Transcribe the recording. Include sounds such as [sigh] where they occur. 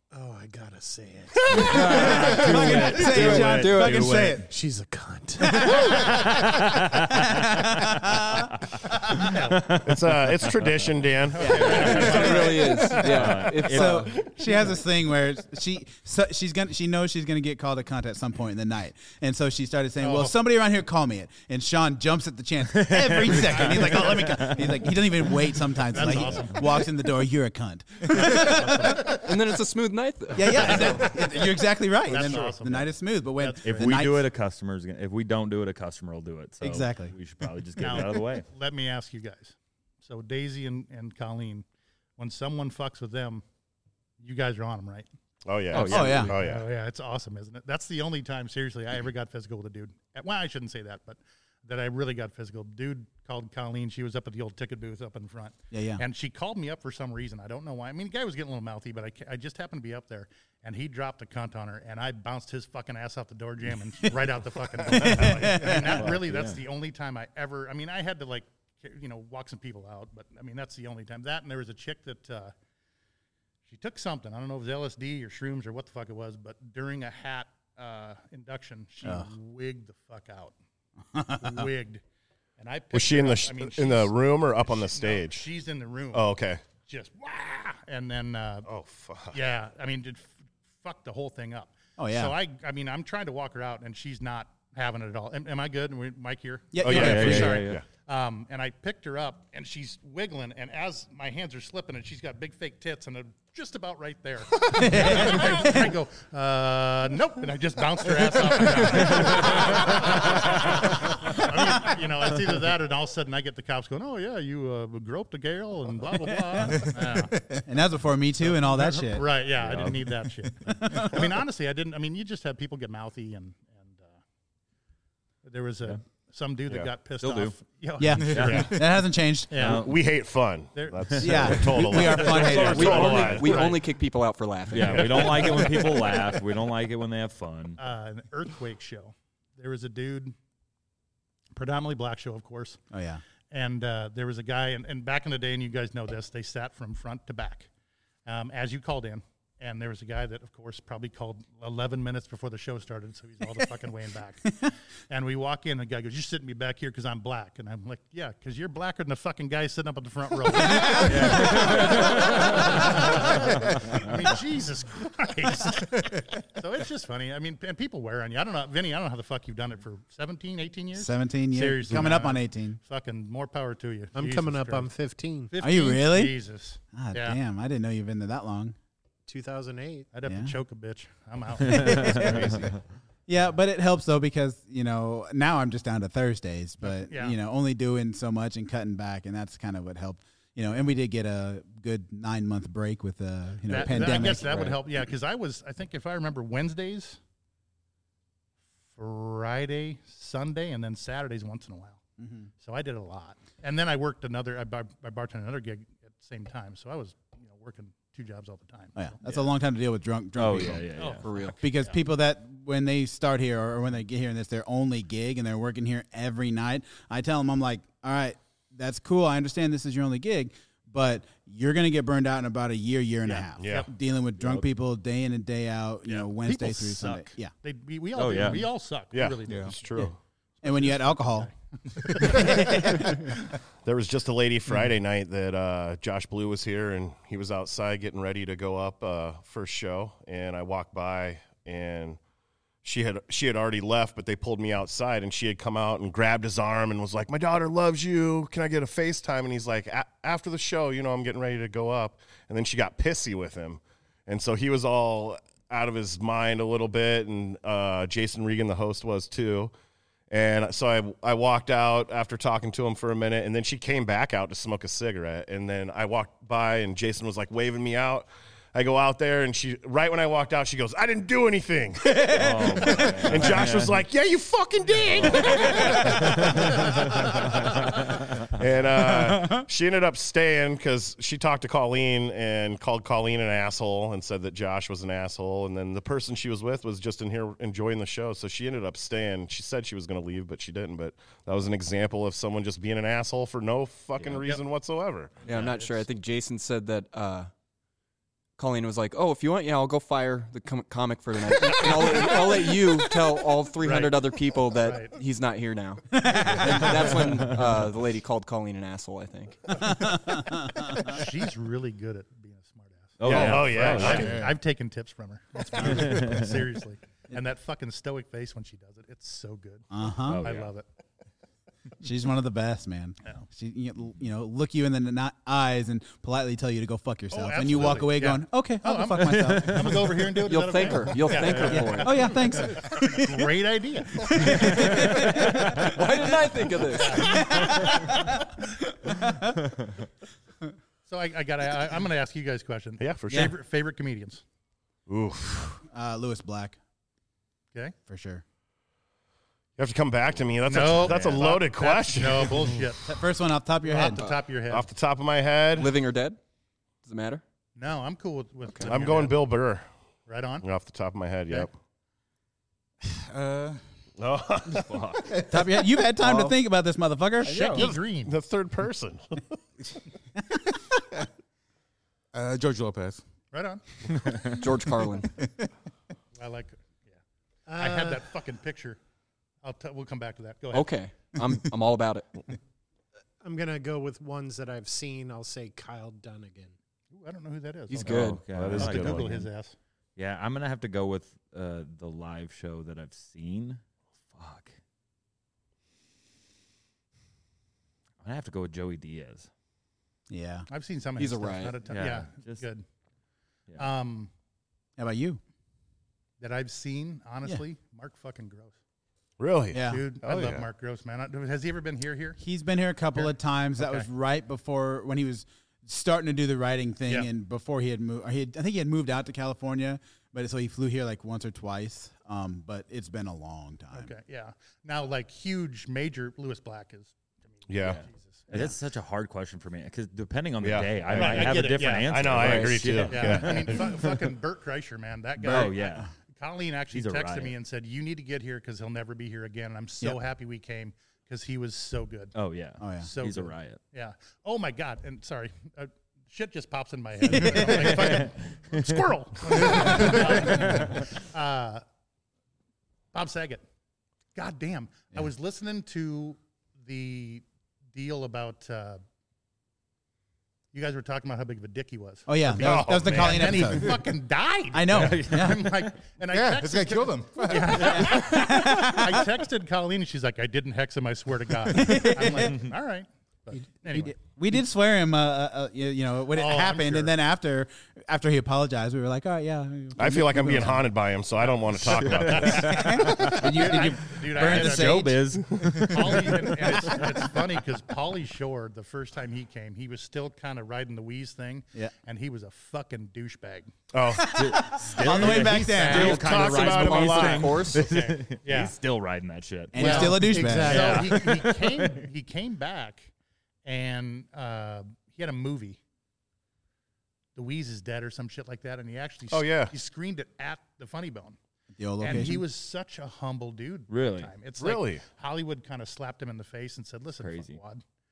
Oh, I gotta say [laughs] it. Fucking say it, John. Do it. Fucking [laughs] Do say it. She's a cunt. It's uh, it's tradition, Dan. it really is. Yeah. It's, So uh, she has this thing where she so she's gonna she knows she's gonna get called a cunt at some point in the night, and so she started saying, Oh. "Well, somebody around here call me it." And Sean jumps at the chance [laughs] every second. He's like, "Oh, let me." Come. He's like, he doesn't even wait. Sometimes He's That's like, awesome. he walks in the door. You're a cunt. and then it's a smooth night. Though. Yeah, yeah. and then- you're exactly right. And That's then awesome. The night is smooth, but when That's If the we night- do it, a customer's gonna. If we don't do it, a customer will do it. So Exactly. We should probably just get it Now- out of the [laughs] way. Let me ask you guys. So Daisy and, and Colleen, when someone fucks with them, you guys are on them, right? Oh yeah. Oh, yeah. Oh, yeah. Oh yeah. Oh, yeah. It's awesome, isn't it? That's the only time, seriously, I ever got physical with a dude. Uh, Well, I shouldn't say that, but that I really got physical. Dude called Colleen. She was up at the old ticket booth up in front. Yeah, yeah. And she called me up for some reason. I don't know why. I mean, the guy was getting a little mouthy, but I, ca- I just happened to be up there. And he dropped a cunt on her, and I bounced his fucking ass off the door jam and [laughs] right out the fucking door. and that really, that's the only time I ever. I mean, I had to like, you know, walk some people out, but I mean, that's the only time. That and there was a chick that uh, she took something. I don't know if it was LSD or shrooms or what the fuck it was, but during a hat uh, induction, she wigged the fuck out. [laughs] wigged. And I Was picked she her in the up. sh- I mean, in the she's- room or up on the she- no, stage? she's in the room. Oh okay. Just wah! And then, uh, Oh [laughs] fuck. yeah, I mean, it f- fucked the whole thing up. Oh, yeah. So I, I mean, I'm trying to walk her out, and she's not having it at all. Am, am I good? We- Mike here. Yeah, Oh yeah, yeah. yeah, for yeah, sure. yeah, yeah. Yeah. Um, and I picked her up, and she's wiggling. And as my hands are slipping, and she's got big fake tits, and I'm just about right [laughs] there. I go, uh, nope, and I just bounced her ass off. the ground. [laughs] I mean, you know, it's either that, and all of a sudden I get the cops going, "Oh yeah, you uh, groped a girl," and blah [laughs] blah blah. Yeah. and that's before Me Too and all that [laughs] shit. Right? Yeah, I didn't need that shit. I mean, honestly, I didn't. I mean, you just had people get mouthy, and and uh, there was a some dude that Yeah. got pissed Still do. off. [laughs] Yeah, Yeah. that hasn't changed. yeah. We hate fun. There- That's Yeah. we're told a We- lot. we are fun That's what haters. we're We, told a only, lot. we only kick people out for laughing. Yeah, we don't like it when people laugh. We don't like it when they have fun. uh, an earthquake show. There was a dude, predominantly black show, of course, Oh yeah. and uh, there was a guy, and, and back in the day, and you guys know this, they sat from front to back um, as you called in. And there was a guy that, of course, probably called 11 minutes before the show started, so he's all the fucking way in back. And we walk in, and the guy goes, You're sitting me back here because I'm black. And I'm like, Yeah, because you're blacker than the fucking guy sitting up at the front row. [laughs] I mean, Jesus Christ. so it's just funny. I mean, and people wear on you. I don't know, Vinny, I don't know how the fuck you've done it for 17, 18 years. 17 years. Seriously. Coming up on 18. Fucking more power to you. I'm Jesus coming up. Christ. I'm 15. Are you 15? really? Jesus. Ah, Yeah. damn. I didn't know you've been there that long. 2008. I'd have Yeah. to choke a bitch. [laughs] I'm out. Yeah, but it helps though because you know now I'm just down to Thursdays, but Yeah. you know only doing so much and cutting back, and that's kind of what helped. You know, and we did get a good nine month break with the you know That- that- pandemic. I guess that would Right. help. Yeah, because I was, I think if I remember, Wednesdays, Friday, Sunday, and then Saturdays once in a while. Mm-hmm. So I did a lot, and then I worked another. I, bar, I bartended another gig at the same time. So I was, you know, working two jobs all the time. Oh, yeah, So- that's a long time to deal with drunk drunk Oh people. yeah, yeah, yeah. For real. Because people that when they start here or when they get here and it's their only gig and they're working here every night, I tell them I'm like, all right, that's cool. I understand this is your only gig, but you're gonna get burned out in about a year, year and a half. Yeah. dealing with drunk people day in and day out. You know, Wednesday People through Sunday. suck. Yeah. They, we, we all Oh, do. yeah. we all suck. We Yeah. really do. It's true. And when you had alcohol, There was just a lady Friday night that uh, Josh Blue was here and he was outside getting ready to go up uh, first show, and I walked by and she had she had already left, but they pulled me outside and she had come out and grabbed his arm and was like, "My daughter loves you. Can I get a FaceTime?" And he's like, "A- "After the show, you know, I'm getting ready to go up." And then she got pissy with him, and so he was all out of his mind a little bit, and uh, Jason Regan, the host, was too. And so I, I walked out after talking to him for a minute, and then she came back out to smoke a cigarette. And then I walked by, and Jason was like waving me out. I go out there, and she right when I walked out, she goes, "I didn't do anything." [laughs] and Josh was like, "Yeah, you fucking did." and uh, she ended up staying because she talked to Colleen and called Colleen an asshole and said that Josh was an asshole. And then the person she was with was just in here enjoying the show, so she ended up staying. She said she was going to leave, but she didn't. But that was an example of someone just being an asshole for no fucking reason whatsoever. Yeah, I'm not sure. I think Jason said that uh, Colleen was like, "Oh, if you want, yeah, I'll go fire the com- comic for tonight, and I'll, I'll let you tell all 300 Right. other people that Right. he's not here now." And that's when uh, the lady called Colleen an asshole. I think. She's really good at being a smart ass. Oh Yeah. Oh, yeah. Fresh. I've, I've taken tips from her. That's beautiful. Seriously. And that fucking stoic face when she does it, it's so good. Uh [laughs] huh. Oh, I yeah. love it. She's one of the best, man. She, you you know, look you in the not eyes and politely tell you to go fuck yourself, and you walk Oh, away absolutely. Yeah. going, "Okay, I'll Oh, go I'm- fuck [laughs] myself." I'm going to go over here and do it. Is You'll that thank okay? her. You'll thank her for it. oh yeah, [laughs] thanks. Great idea. [laughs] Why didn't I think of this? So I, I got. I, I'm going to ask you guys a question. Yeah, for sure. Favorite, favorite comedians. Oof. Uh, Lewis Black Okay. for sure. You have to come back to me. That's No, a, that's a man. loaded That's- question. No bullshit. That first one off the top of your Off head. the top of your head. Oh, Off the top of my head, Living or dead? Does it matter? No, I'm cool with. with I'm going Bill Burr. right on. [laughs] Off the top of my head, yep. Uh, No, top of your head. You've had time to think about this, motherfucker. Shecky Green. the third person. uh, George Lopez. Right on. George Carlin. I like. Yeah. Uh, I had that fucking picture. I'll. T- we'll come back to that. Go ahead. Okay, I'm I'm all about it. I'm gonna go with ones that I've seen. I'll say Kyle Dunnigan. Ooh, I don't know who that is. He's I'll- good. Oh, yeah, That I is I'll like a good that Google one. his ass. Yeah, I'm gonna have to go with uh, the live show that I've seen. Fuck. I'm gonna have to go with Joey Diaz. Yeah. I've seen some of He's his a stuff, riot. not ton- Yeah, Yeah, just- good. yeah. Um, How about you? that I've seen, honestly, Mark fucking Gross, Really? Yeah. dude. I Oh, love yeah. Mark Gross, man. I, has he ever been here? Here? He's been here a couple of times. That was Okay. right before when he was starting to do the writing thing, Yeah. and before he had moved, or he had, I think he had moved out to California, but so he flew here like once or twice. Um, but it's been a long time. Okay, yeah. Now, like huge, major Lewis Black is. Yeah. Jesus. That's such a hard question for me because depending on the Yeah. day, I Yeah. might I have a get it, different yeah. answer. I know. I Right. agree too. Yeah. Yeah, I mean, fu- fucking Burt Kreischer, man, that guy. Oh yeah. Colleen actually He's a texted riot. me and said, "You need to get here because he'll never be here again." And I'm so Yep. happy we came because he was so good. Oh yeah. Oh yeah. so He's a good. riot. Yeah. Oh my god. And sorry, uh, shit just pops in my head. [laughs] Like, [laughs] fucking squirrel. uh, Bob Saget. God damn. I was listening to the deal about. Uh, you guys were talking about how big of a dick he was. Oh yeah. That was, that was the man. Colleen and he episode. fucking died. I know. [laughs] I'm like, and I [laughs] Yeah, texted this guy killed him. I texted Colleen and she's like, I didn't hex him, I swear [laughs] to God. I'm like, all right. But anyway, We did swear him, uh, uh, uh, you- you know, when it Oh, I'm happened, sure. and then after, after he apologized, we were like, "All right, yeah." I feel like I'm being haunted by him, so I don't want to talk about that. Did you, did you dude, I burn had the a sage? Job [laughs] is. Pauly, and, and it's, it's funny because Paulie Shore, the first time he came, he was still kind of riding the wheeze thing. Yeah. And he was a fucking douchebag. Oh, on the way back still down, kinda talks rides about the him a beast lot. thing. course. Yeah. He's still riding that shit. and Well, he's still a douchebag. So he, he came he came back and uh, he had a movie. The Wheeze is dead or some shit like that, and he actually Oh, yeah. he screamed it at the funny bone. The old And he location. was such a humble dude. at the Really? time. It's Really? Like Hollywood kind of slapped him in the face and said, "Listen, Crazy. fuckwad."